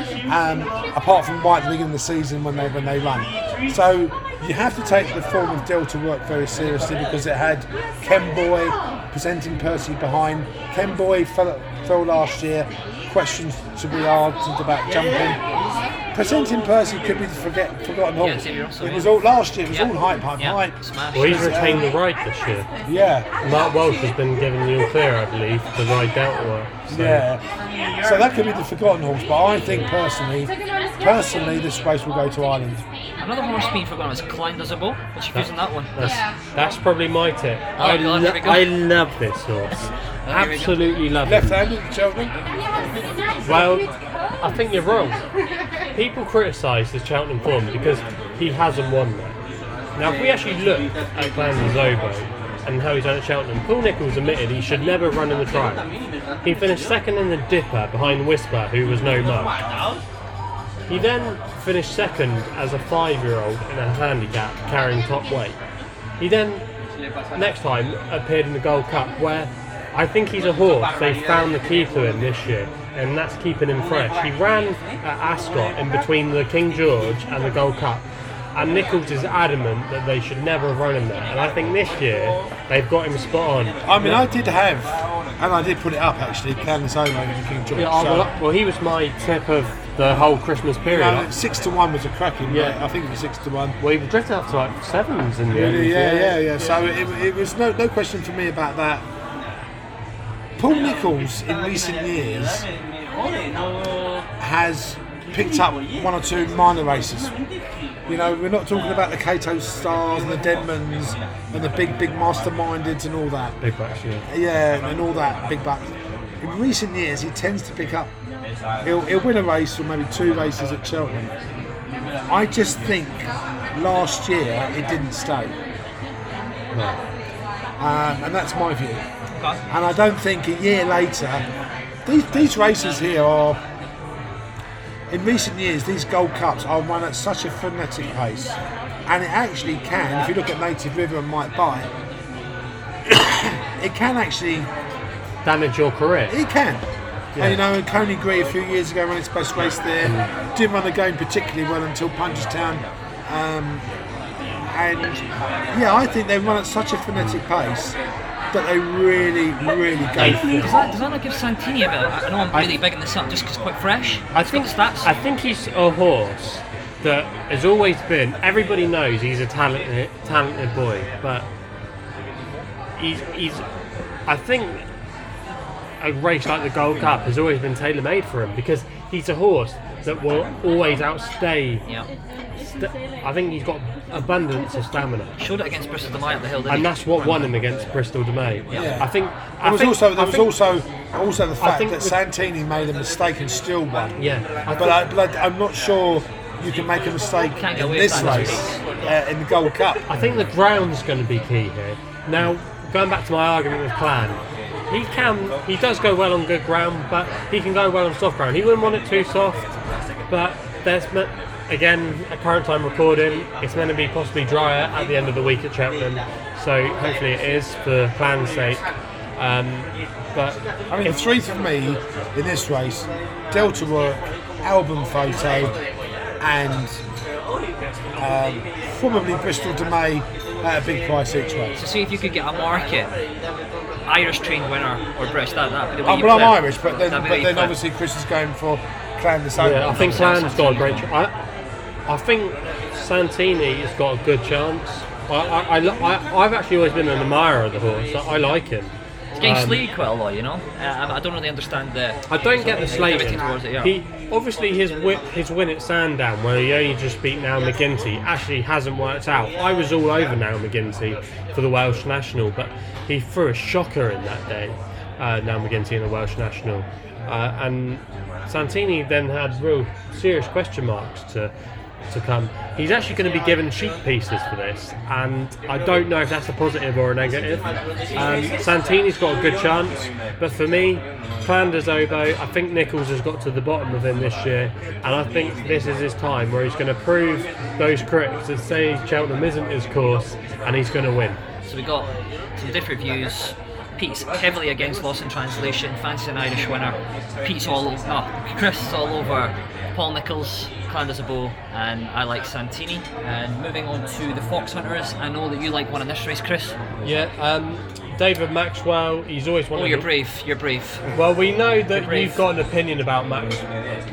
um, apart from right at the beginning of the season when they when they run. So you have to take the form of Delta work very seriously because it had Kemboy presenting Percy behind. Kemboy fell, fell last year. Questions to be answered about jumping. Presenting Percy could be the forget, forgotten Yeah, horse. Russell, it was all last year. It was Yeah. all hype, hype, Yeah, hype. Well, he's retained the right this year. Yeah. Mark Walsh has been given the all clear, I believe, to ride Delta work. So. Yeah. So that could be the forgotten horse, but I think personally, personally, this race will go to Ireland. Another horse being forgotten was Clan Des Obeaux. What's your views on that one? That's, that's probably my tip. Oh, I, God, lo- here we go. I love this horse. Here we go. Absolutely love it. Left-handed, Cheltenham. Well, I think you're wrong. People criticise the Cheltenham form because he hasn't won that. Now, if we actually look at Glenn Zobo and how he's done at Cheltenham, Paul Nicholls admitted he should never run in the trial. He finished second in the Dipper behind Whisper, who was no mug. He then finished second as a five-year-old in a handicap carrying top weight. He then, next time, appeared in the Gold Cup, where I think he's a horse they found the key to him this year, and that's keeping him fresh. He ran at Ascot in between the King George and the Gold Cup, and Nicholls is adamant that they should never have run him there. And I think this year they've got him spot on. I mean, I did have, and I did put it up actually, Clan Des Obeaux and King George. Yeah, so, well, well, he was my tip of the whole Christmas you period. know, six to one was a cracking. Yeah. Yeah, I think it was six to one. well, he drifted up to like sevens in the Yeah, end. yeah, yeah, yeah. So it, it was no no question for me about that. Paul Nicholls in recent years has picked up one or two minor races. You know, we're not talking about the Kauto Stars and the Denmans and the big, big Master Mindeds and all that. Big bucks, yeah. Yeah, and all that big bucks. In recent years, he tends to pick up. He'll, he'll win a race or maybe two races at Cheltenham. I just think last year it didn't stay, um, and that's my view. And I don't think a year later, these, these races here are. In recent years, these Gold Cups are run at such a frenetic pace, and it actually can. If you look at Native River and Might Bite, it can actually Damage your career. it can. And, you know, Coneygree a few years ago ran its best race there. Didn't run the game particularly well until Punchestown. Um, and yeah, I think they run at such a frenetic pace that they really, really go for Does that, does that not give Santini a bit? of- I know I'm I- really bigging this up just because it's quite fresh. I think got the stats. I think he's a horse that has always been. Everybody knows he's a talented, talented boy, but he's he's. I think a race like the Gold Cup has always been tailor made for him because he's a horse that will always outstay. Yeah. St- I think he's got abundance of stamina. Showed it against Bristol De Mai at the Hill, didn't And that's what won him against Bristol De Mai. Yeah. I think. There I was think, also there I was think- also also the fact that Santini made a mistake and still won. Yeah, I But, I, but I, I'm not sure you can make a mistake in this race uh, in the Gold Cup. I think the ground's going to be key here. Now, going back to my argument with Clan, he can, he does go well on good ground, but he can go well on soft ground. He wouldn't want it too soft, but there's me- again at current time recording, it's meant to be possibly drier at the end of the week at Cheltenham, so hopefully it is for Clan's sake. Um, but I mean, the three for me in this race: Delta Work, Al Boum Photo, and um, probably Bristol De Mai at a big price each way. To see if you could get a market Irish trained winner or British, that that'd be the way Oh, you well, I'm. Irish, but then, That'd the but then obviously Chris is going for Clan the same. Yeah, I think Clan's got a great. Ch- I, I think Santini has got a good chance. I, I, I, I, I've actually always been an admirer of the horse. I, I like him. He's getting Um, slayed quite a lot, you know. Uh, I I don't really understand the. I don't get the slating. towards it, yeah. He obviously his win, his win at Sandown, where he only just beat Now McGinty, actually hasn't worked out. I was all over Now McGinty for the Welsh national, but he threw a shocker in that day. Uh, Now McGinty in the Welsh national, uh, and Santini then had real serious question marks to to come. He's actually going to be given sheet pieces for this, and I don't know if that's a positive or a negative. Um, Santini's got a good chance, but for me, Clan Des Obeaux, I think Nicholls has got to the bottom of him this year, and I think this is his time where he's going to prove those critics that say Cheltenham isn't his course, and he's going to win. So we got some different views. Pete's heavily against Lost in Translation, fancy an Irish winner. Pete's all over, no, Chris is all over Paul Nicholls, Clanders Abo, and I like Santini. And moving on to the Fox Hunters, I know that you like one in this race, Chris. Yeah, um, David Maxwell, he's always one Oh, of you're the- brave, you're brave. Well, we know that you've got an opinion about Max.